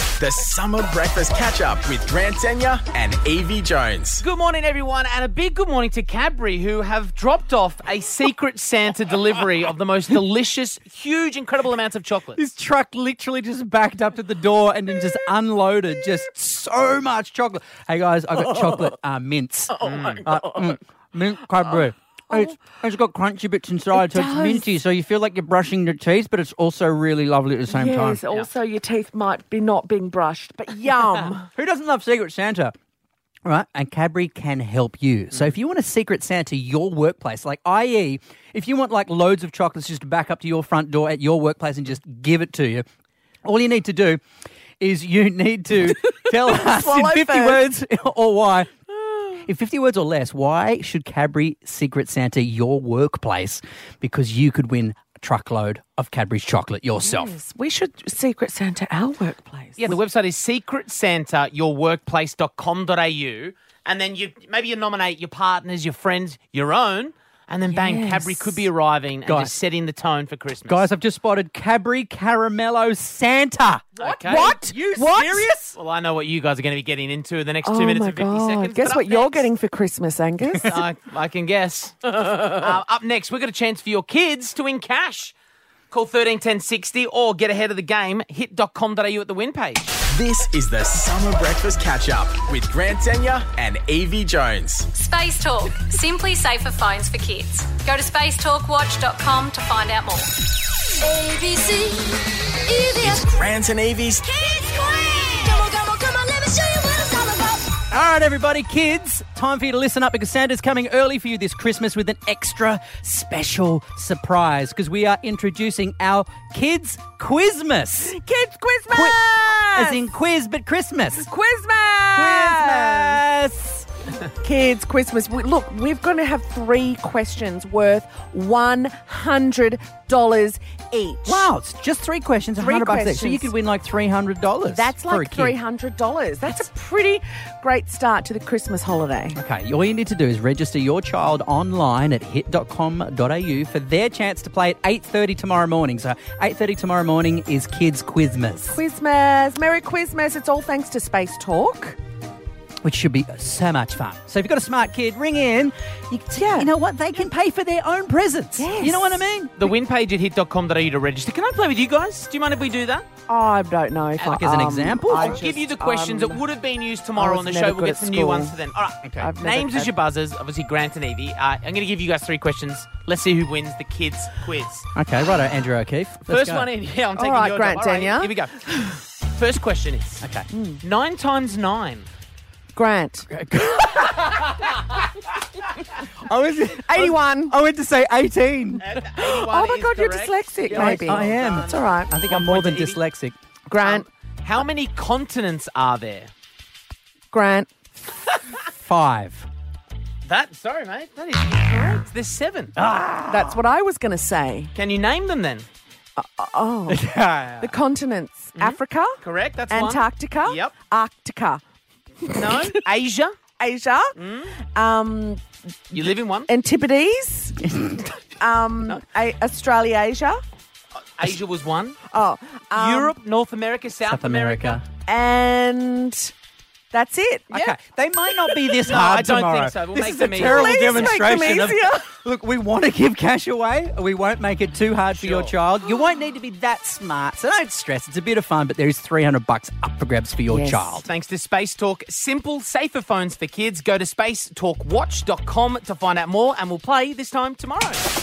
The Summer Breakfast Catch Up with Grant Senya and AV Jones. Good morning, everyone, and a big good morning to Cadbury, who have dropped off a secret Santa delivery of the most delicious, huge, incredible amounts of chocolate. This truck literally just backed up to the door and then just unloaded just so much chocolate. Hey guys, I got chocolate uh, mints. Oh my god. mint Cadbury. It's, it's got crunchy bits inside, It so it's does. minty, so you feel like you're brushing your teeth, but it's also really lovely at the same time. yes. Also, your teeth might be not being brushed, but yum. Who doesn't love Secret Santa? Right, and Cadbury can help you. So Mm. if you want a Secret Santa your workplace, like i.e., if you want like loads of chocolates just to back up to your front door at your workplace and just give it to you, all you need to do is you need to tell us in Swallow 50 first. words or why. In 50 words or less, why should Cadbury Secret Santa your workplace? Because you could win a truckload of Cadbury's chocolate yourself. Yes, we should secret Santa our workplace. Yeah, the website is secretsantayourworkplace.com.au. And then you maybe you nominate your partners, your friends, your own, and then bang, Yes. Cadbury could be arriving and Guys. just setting the tone for Christmas. Guys, I've just spotted Cadbury Caramello Santa. Okay. What? You What? serious? Well, I know what you guys are going to be getting into in the next Oh two minutes my and 50 God. seconds. Guess but what up you're next- getting for Christmas, Angus? I, I can guess. Uh, up next, we've got a chance for your kids to win cash. Call 131060 or get ahead of the game. Hit.com.au at the win page. This is the Summer Breakfast Catch Up with Grant Senya and AV Jones. Space Talk, simply safer phones for kids. Go to spacetalkwatch.com to find out more. It's Grant and AV's E Come on, come on, come on, let me show you what it's all about. All right, everybody, kids, time for you to listen up because Santa's coming early for you this Christmas with an extra special surprise because we are introducing our Kids Quizmas. Kids Christmas! Qui- As in quiz, but Christmas. Quizmas! Christmas! Kids Christmas. We, look, we're going to have three questions worth $100 each. Wow, it's just three questions, Three 100 bucks each. So you questions. could win like $300. That's for a like kid. $300. That's a pretty great start to the Christmas holiday. Okay, all you need to do is register your child online at hit.com.au for their chance to play at 8.30 tomorrow morning. So 8.30 tomorrow morning is Kids Quizmas, Quizmas. Merry Quizmas. It's all thanks to Space Talk. which should be so much fun. So if you've got a smart kid, ring in. You, yeah. you know what? They can pay for their own presents. Yes. You know what I mean? The win page at hit.com.au to register. Can I play with you guys? Do you mind if we do that? I don't know if Like I, as an um, example? I I'll I'll give you the just, questions um, that would have been used tomorrow was on the never show. We'll good get at some new ones school. for them. All right. Okay. I've never Names as had- your buzzers. Obviously, Grant and Evie. Uh, I'm going to give you guys three questions. Let's see who wins the kids' quiz. Okay, righto, Andrew O'Keefe. Let's First go. one in. Yeah, I'm All taking right, your Grant job. All right, Denya. Here we go. First question is Okay. nine times nine. Grant. I, was, 81. I went to say 18. Oh my God, you're dyslexic, I- maybe. I am. It's all right. I think One I'm more point than to Evie. dyslexic. Grant. How many continents are there? Grant. Five. That sorry, Oh. mate. That is incorrect. There's seven. That's what I was going to say. Can you name them then? Oh. Yeah. The continents Africa. Ah. Mm-hmm. Correct. That's one. Antarctica. Yep. Arctica. No. Asia. Asia. Mm. Um, You live in one? Antipodes. um, A- Australasia. Asia was one. Oh. um, Europe, North America, South, South America. And that's it. Okay, they might not be this No, hard I don't think tomorrow. so. We'll this make is them a easier. terrible Please make them demonstration. of- easier. look, we want to give cash away. We won't make it too hard for your child. You won't need to be that smart, so don't stress. It's a bit of fun, but there is three hundred bucks up for grabs for your child. Thanks to Space Talk, simple, safer phones for kids. Go to spacetalkwatch.com to find out more, and we'll play this time tomorrow.